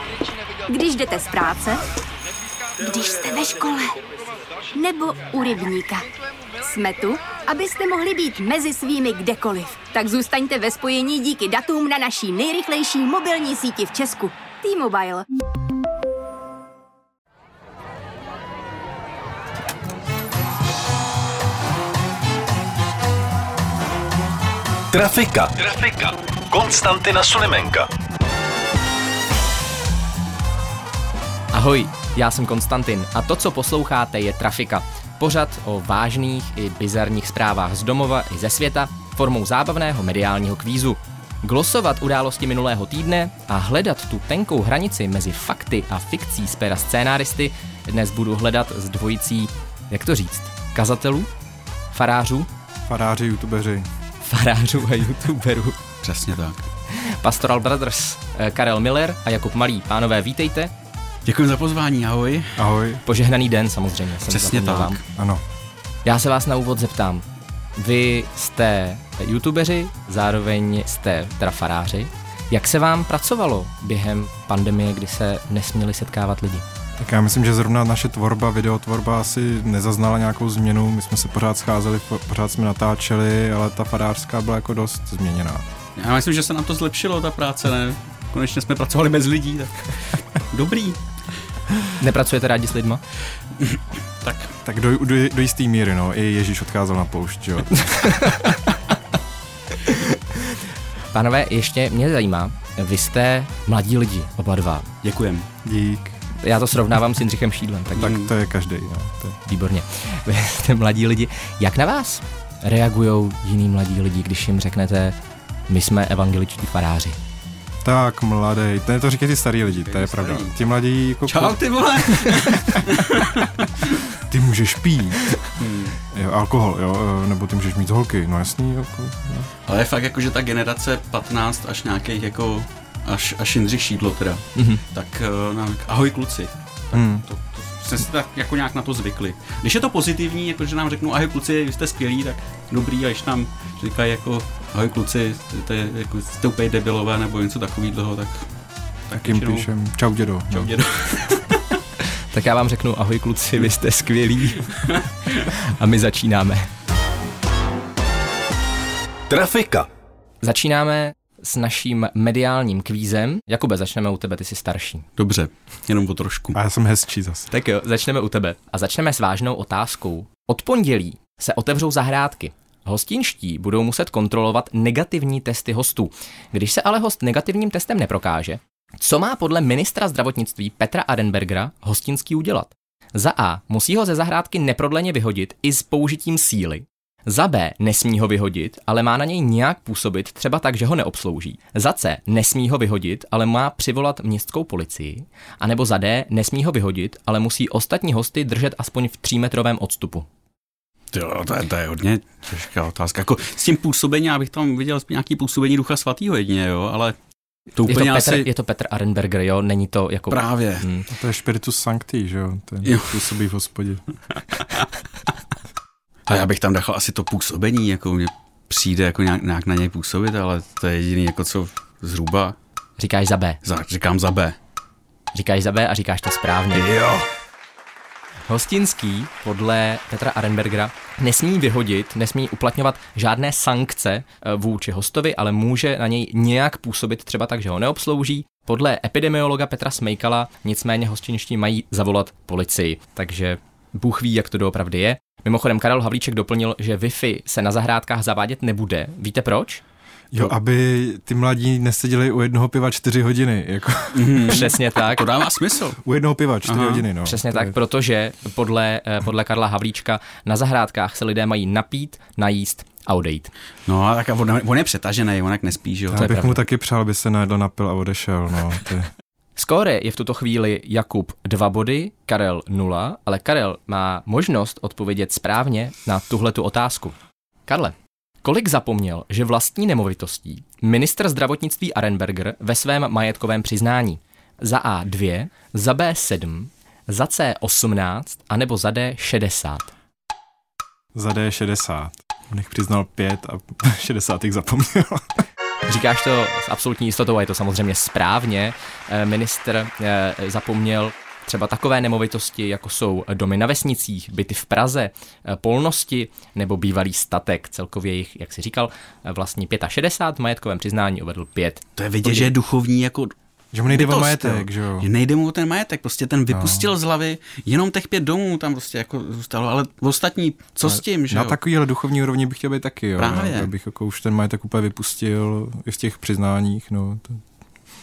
když jdete z práce, když jste ve škole nebo u rybníka. Jsme tu, abyste mohli být mezi svými kdekoliv. Tak zůstaňte ve spojení díky datům na naší nejrychlejší mobilní síti v Česku. T-Mobile. Trafika. Trafika. Konstantina Sulimenka. Ahoj, já jsem Konstantin a to, co posloucháte, je Trafika. Pořad o vážných i bizarních zprávách z domova i ze světa formou zábavného mediálního kvízu. Glosovat události minulého týdne a hledat tu tenkou hranici mezi fakty a fikcí z pera scénáristy dnes budu hledat s dvojicí, jak to říct, kazatelů, farářů, Faráři, youtubeři. farářů a youtuberů. Přesně tak. Pastoral Brothers, eh, Karel Miller a Jakub Malý. Pánové, vítejte. Děkuji za pozvání, ahoj. Ahoj. Požehnaný den samozřejmě. Jsem Přesně zapomněl tak. vám. Ano. Já se vás na úvod zeptám. Vy jste youtubeři, zároveň jste teda faráři. Jak se vám pracovalo během pandemie, kdy se nesměli setkávat lidi? Tak já myslím, že zrovna naše tvorba, videotvorba asi nezaznala nějakou změnu. My jsme se pořád scházeli, po- pořád jsme natáčeli, ale ta farářská byla jako dost změněná. Já myslím, že se nám to zlepšilo, ta práce, ne? Konečně jsme pracovali bez lidí, tak dobrý. Nepracujete rádi s lidma? Tak Tak do, do, do jisté míry, no. I Ježíš odkázal na poušť, že jo. Pánové, ještě mě zajímá, vy jste mladí lidi, oba dva. děkujem. Dík. Já to srovnávám s Jindřichem Šídlem, tak Tak Hmm. to je každý, no. To je. výborně. Vy jste mladí lidi. Jak na vás reagují jiní mladí lidi, když jim řeknete, my jsme evangeličtí faráři? Tak, mladý. To, to říkají ty starý lidi, to je ty pravda. starý. Ti mladí jako... Čau ty vole. Ty můžeš pít. Jo, alkohol, jo, e, nebo ty můžeš mít holky, no jasný, jako, no. Ale je fakt jako, že ta generace 15 až nějakých jako, až, až Jindřich Šídlo teda, Mhm. tak eh, nám, ahoj kluci. Hmm. To, to jsme si tak jako nějak na to zvykli. Když je to pozitivní, jako že nám řeknou ahoj kluci, vy jste skvělí, tak dobrý, a když nám říkají jako ahoj kluci, to je, jako, jste úplně debilové nebo něco takového, tak Tak jim většinou- píšem, čau dědo. čau no. dědo. Tak já vám řeknu ahoj kluci, vy jste skvělí. A my začínáme. Trafika. Začínáme s naším mediálním kvízem. Jakube, začneme u tebe, ty jsi starší. Dobře, jenom o trošku. A já jsem hezčí zase. Tak jo, začneme u tebe. A začneme s vážnou otázkou. Od pondělí se otevřou zahrádky. Hostinští budou muset kontrolovat negativní testy hostů. Když se ale host negativním testem neprokáže, co má podle ministra zdravotnictví Petra Arenbergera hostinský udělat? Za A. Musí ho ze zahrádky neprodleně vyhodit i s použitím síly. Za B. Nesmí ho vyhodit, ale má na něj nějak působit, třeba tak, že ho neobslouží. Za C. Nesmí ho vyhodit, ale má přivolat městskou policii. A nebo za D. Nesmí ho vyhodit, ale musí ostatní hosty držet aspoň v třímetrovém odstupu. Jo, to, je, to je hodně těžká otázka. Jako s tím působením, abych tam viděl nějaký působení Ducha Svatýho jedině, jo, ale to Je úplně to, Petr, asi... je to Petr Arenberger, jo? Není to jako... Právě. Hmm. A to je Spiritus Sancti, že jo? Ten Jo. působí v hospodě. A já bych tam dachal asi to působení, jako mě přijde jako nějak, nějak na něj působit, ale to je jediný, jako co zhruba Říkáš za B. za, říkám za B. Říkáš za B a říkáš to správně. Jo. Hostinský podle Petra Arenbergera nesmí vyhodit, nesmí uplatňovat žádné sankce eh, vůči hostovi, ale může na něj nějak působit třeba tak, že ho neobslouží. Podle epidemiologa Petra Smejkala nicméně hostinští mají zavolat policii, takže Bůh ví, jak to doopravdy je. Mimochodem Karel Havlíček doplnil, že Wi-Fi se na zahrádkách zavádět nebude. Víte proč? Jo, aby ty mladí neseděli u jednoho piva čtyři hodiny, jako Přesně tak. To dává smysl. u jednoho piva čtyři Aha, hodiny, no. Přesně To tak, je- protože podle, eh, podle Karla Havlíčka na zahrádkách se lidé mají napít, najíst a odejít. No a tak a on, on je přetažený, on jak nespí, že jo. Já je bych pravda. mu taky přál, by se najedl, napil a odešel, no. To je... Skóre je v tuto chvíli Jakub 2 body, Karel 0, ale Karel má možnost odpovědět správně na tuhle tu otázku. Karle, kolik zapomněl, že vlastní nemovitostí ministr zdravotnictví Arenberger ve svém majetkovém přiznání? Za A 2, za B 7, za C 18, anebo za D 60. Za D60. On jich přiznal pět a 60 jich zapomněl. Říkáš to s absolutní jistotou a je to samozřejmě správně. Eh, Minister eh, zapomněl třeba takové nemovitosti, jako jsou domy na vesnicích, byty v Praze, eh, polnosti nebo bývalý statek. Celkově jich, jak si říkal, eh, vlastní 65, v majetkovém přiznání uvedl 5. To je vidět, že je duchovní jako Že mu nejde o bytost, majetek, jo. že jo? No. Že nejde mu o ten majetek, prostě ten vypustil z hlavy, jenom těch pět domů tam prostě jako zůstalo, ale ostatní, co s tím, že Na jo? takovýhle duchovní úrovni bych chtěl být taky, jo. Právě. No, to bych jako už ten majetek úplně vypustil i v těch přiznáních, no. To,